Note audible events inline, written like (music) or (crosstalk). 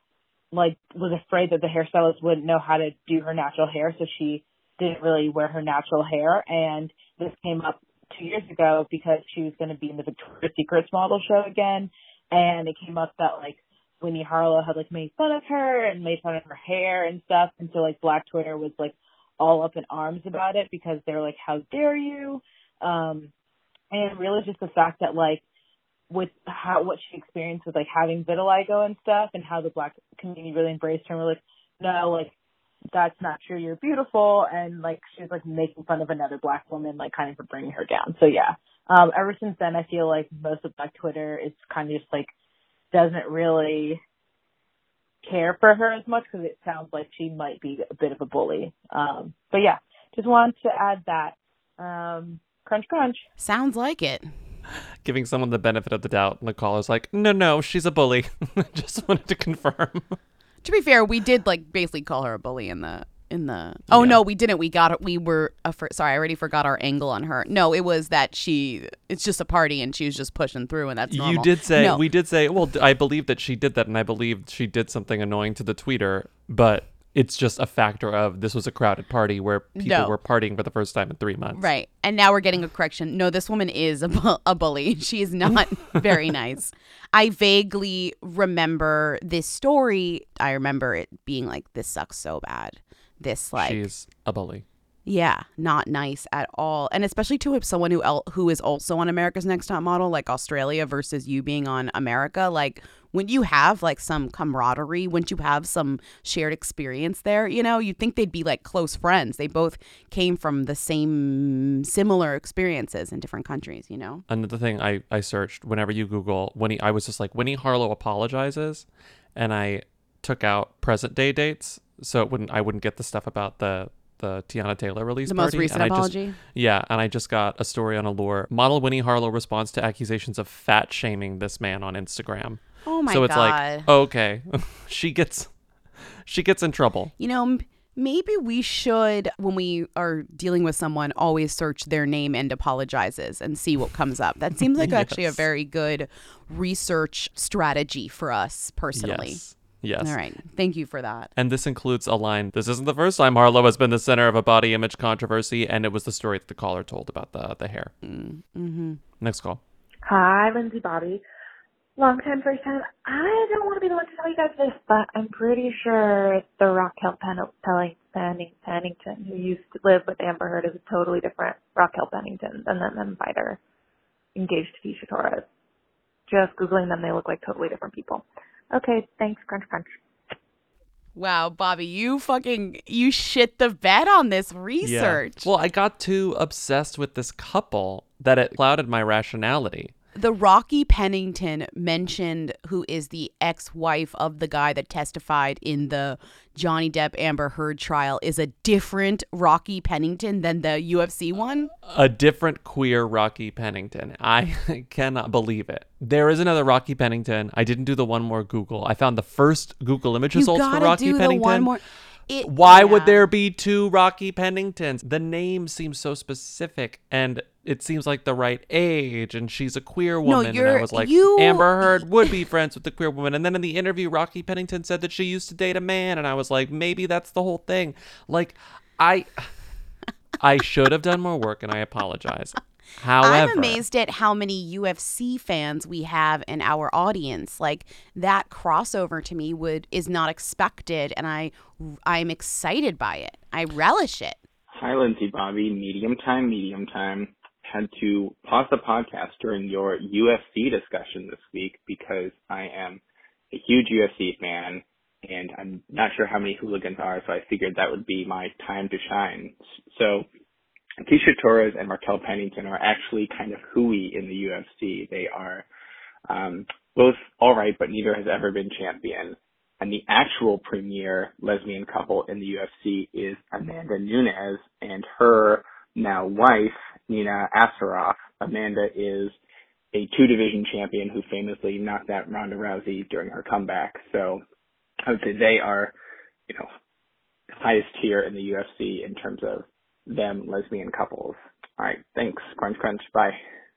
like was afraid that the hairstylist wouldn't know how to do her natural hair, so she didn't really wear her natural hair. And this came up two years ago because she was going to be in the Victoria's Secrets model show again, and it came up that like Winnie Harlow had like made fun of her and made fun of her hair and stuff. And so like Black Twitter was like all up in arms about it because they're like, how dare you? Um, and really just the fact that like with how, what she experienced with like having vitiligo and stuff and how the black community really embraced her and were like, no, like that's not true. You're beautiful. And like she was like making fun of another black woman, like kind of for bringing her down. So yeah. Um, ever since then, I feel like most of Black Twitter is kind of just like doesn't really care for her as much because it sounds like she might be a bit of a bully. Um, but yeah, just wanted to add that. Um, crunch, crunch. Sounds like it. Giving someone the benefit of the doubt, and the caller's like, no, no, she's a bully. (laughs) just wanted to confirm. To be fair, we did like basically call her a bully in the in the. Oh Yeah. no, we didn't. We got it we were uh, for, sorry. I already forgot our angle on her. No, it was that she. It's just a party and she was just pushing through, and that's normal. You did say, No. we did say, well, i believe that she did that, and I believe she did something annoying to the tweeter, but it's just a factor of this was a crowded party where people No. were partying for the first time in three months. Right. And now we're getting a correction. No, this woman is a, bu- a bully. (laughs) She is not (laughs) very nice. I vaguely remember this story. I remember it being like, this sucks so bad. This, like, She's a bully. Yeah, not nice at all. And especially to someone who el- who is also on America's Next Top Model, like Australia versus you being on America. Like, when you have like some camaraderie, when you have some shared experience there, you know, you'd think they'd be like close friends. They both came from the same similar experiences in different countries, you know? Another thing I, I searched whenever you Google Winnie, I was just like, Winnie Harlow apologizes. And I took out present day dates so it wouldn't I wouldn't get the stuff about the the Teyana Taylor release The most party. recent and I just- apology? yeah, and I just got a story on Allure. Model Winnie Harlow responds to accusations of fat shaming this man on Instagram. Oh my so it's God. like, okay, (laughs) she gets she gets in trouble. You know, maybe we should, when we are dealing with someone, always search their name and apologizes and see what comes up. That seems like (laughs) actually a very good research strategy for us personally. Yes. Yes. All right. Thank you for that. And this includes a line. This isn't the first time Harlow has been the center of a body image controversy, and it was the story that the caller told about the the hair. Mm-hmm. Next call. Hi, Lindsay Bobby. Long time, first time. I don't want to be the one to tell you guys this, but I'm pretty sure the Raquel Pen- Pelling- Penning- Pennington, who used to live with Amber Heard, is a totally different Raquel Pennington than the them fighter engaged to Tecia Torres. Just Googling them, they look like totally different people. Okay, thanks, crunch crunch. Wow, Bobby, you fucking you shit the bed on this research. Well, I got too obsessed with this couple that it clouded my rationality. The Rocky Pennington mentioned who is the ex-wife of the guy that testified in the Johnny Depp Amber Heard trial is a different Rocky Pennington than the UFC one. a different queer Rocky Pennington. I (laughs) cannot believe it. There is another Rocky Pennington. I didn't do the one more Google. I found the first Google image You results for Rocky do the Pennington. It, Why yeah. would there be two Rocky Penningtons? The name seems so specific and it seems like the right age and she's a queer woman. and I was like, you- Amber Heard (laughs) would be friends with the queer woman. And then in the interview, Rocky Pennington said that she used to date a man. And I was like, maybe that's the whole thing. Like, I. I should have done more work and I apologize. However, I'm amazed at how many UFC fans we have in our audience. Like that crossover to me would is not expected, and I I'm excited by it. I relish it. Hi, Lindsay Bobby. Medium time, medium time. Had to pause the podcast during your UFC discussion this week because I am a huge UFC fan and I'm not sure how many hooligans are, so I figured that would be my time to shine. So, Tecia Torres and Markel Pennington are actually kind of hooey in the UFC. They are um, both all right, but neither has ever been champion. And the actual premier lesbian couple in the UFC is Amanda Nunes and her now wife, Nina Ansaroff. Amanda is a two division champion who famously knocked out Ronda Rousey during her comeback. So I would say they are, you know, highest tier in the UFC in terms of them lesbian couples. All right. Thanks. Crunch, crunch. Bye.